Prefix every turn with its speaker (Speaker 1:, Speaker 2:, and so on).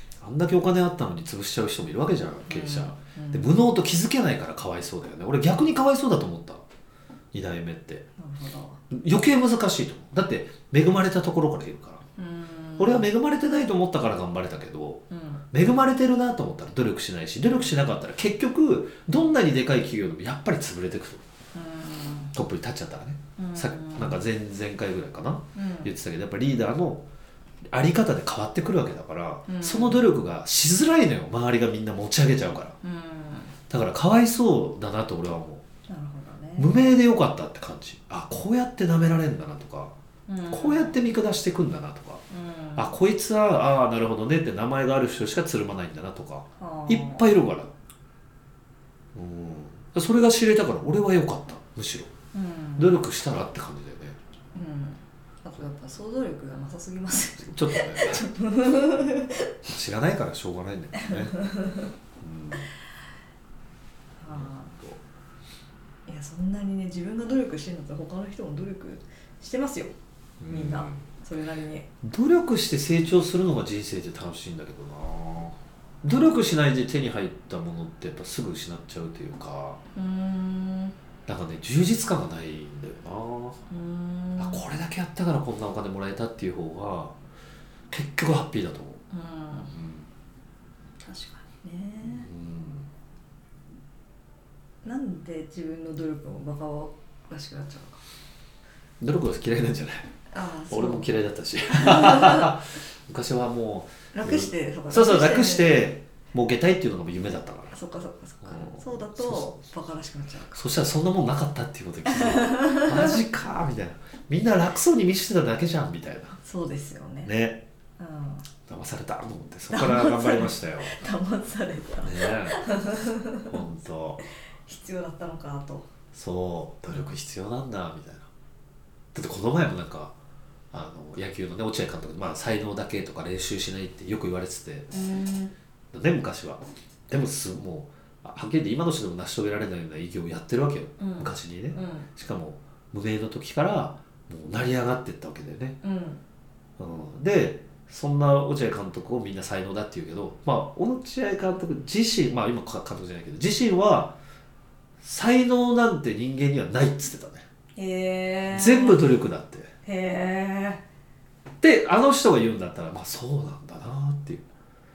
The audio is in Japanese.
Speaker 1: あんだけお金あったのに潰しちゃう人もいるわけじゃん経営者、
Speaker 2: うん
Speaker 1: で
Speaker 2: うん
Speaker 1: 無能と気づけないからかわいそうだよね俺逆にかわいそうだと思った2代目って
Speaker 2: なるほど
Speaker 1: 余計難しいと思うだって恵まれたところからいるから、
Speaker 2: うん
Speaker 1: 俺は恵まれてないと思ったから頑張れたけど
Speaker 2: うん
Speaker 1: 恵まれてるなと思ったら努力しないし努力しなかったら結局どんなにでかい企業でもやっぱり潰れてくとトップに立っちゃったらね、
Speaker 2: うん
Speaker 1: さなんか前々回ぐらいかな
Speaker 2: うん
Speaker 1: 言ってたけどやっぱリーダーのあり方で変わってくるわけだから、
Speaker 2: うん
Speaker 1: その努力がしづらいのよ周りがみんな持ち上げちゃうから
Speaker 2: うん
Speaker 1: だからかわいそうだなと俺は思
Speaker 2: なる
Speaker 1: う
Speaker 2: ほど
Speaker 1: 無
Speaker 2: ね
Speaker 1: 名でよかったって感じあこうやって舐められるんだなとか、
Speaker 2: うん
Speaker 1: こうやって見下してくんだなとか、
Speaker 2: うん
Speaker 1: あこいつはああなるほどねって名前がある人しかつるまないんだなとか、
Speaker 2: あー
Speaker 1: いっぱいいるからうんそれが知れたから俺は良かったむしろ
Speaker 2: うん
Speaker 1: 努力したらって感じだよね
Speaker 2: うんあとやっぱ想像力がなさすぎますよね
Speaker 1: ち ょっとね知らないからしょうがないんだけどね、うん
Speaker 2: あーいやそんなにね自分が努力してるんだったら他の人も努力してますよみんなそれなりに
Speaker 1: 努力して成長するのが人生って楽しいんだけどな努力しないで手に入ったものってやっぱすぐ失っちゃうというか
Speaker 2: うん
Speaker 1: なんかね充実感がないんだよ
Speaker 2: うん
Speaker 1: な、あこれだけやったからこんなお金もらえたっていう方が結局ハッピーだと思う、
Speaker 2: うん確かに
Speaker 1: う
Speaker 2: ね
Speaker 1: ん
Speaker 2: なんで自分の努力もバカおかしくなっちゃうのか
Speaker 1: 努力が嫌いなんじゃない
Speaker 2: ああそう
Speaker 1: 俺も嫌いだ ったし昔はも
Speaker 2: 楽してそう
Speaker 1: う
Speaker 2: か
Speaker 1: そうそう楽して儲けたいっていうのが夢だったから
Speaker 2: そっかそっかそっか
Speaker 1: うん
Speaker 2: そうだ
Speaker 1: そう
Speaker 2: とバカらしくなっちゃうか
Speaker 1: そしたらそんなもんなかったっていうことで気づいたマジかみたいなみんな楽そうに見せてただけじゃんみたいな
Speaker 2: そうですよね
Speaker 1: ね
Speaker 2: うん
Speaker 1: 騙されたと思ってそこから頑張りましたよね
Speaker 2: 騙された
Speaker 1: 本当
Speaker 2: 必要だったのかと
Speaker 1: そう努力必要なんだみたいなだってこの前もなんかあの野球のね落合監督、まあ、才能だけとか練習しないってよく言われてて
Speaker 2: うん
Speaker 1: ね昔はでもすもうあはっきり言って今の人でも成し遂げられないような偉業をやってるわけよ、
Speaker 2: うん
Speaker 1: 昔にね
Speaker 2: うん
Speaker 1: しかも無名の時からもう成り上がっていったわけだよね
Speaker 2: うん
Speaker 1: うんでそんな落合監督をみんな才能だって言うけど、まあ、落合監督自身まあ今か監督じゃないけど自身は才能なんて人間にはないっつってたね
Speaker 2: へえ
Speaker 1: 全部努力だって
Speaker 2: へえ
Speaker 1: であの人が言うんだったらまあそうなんだなっていう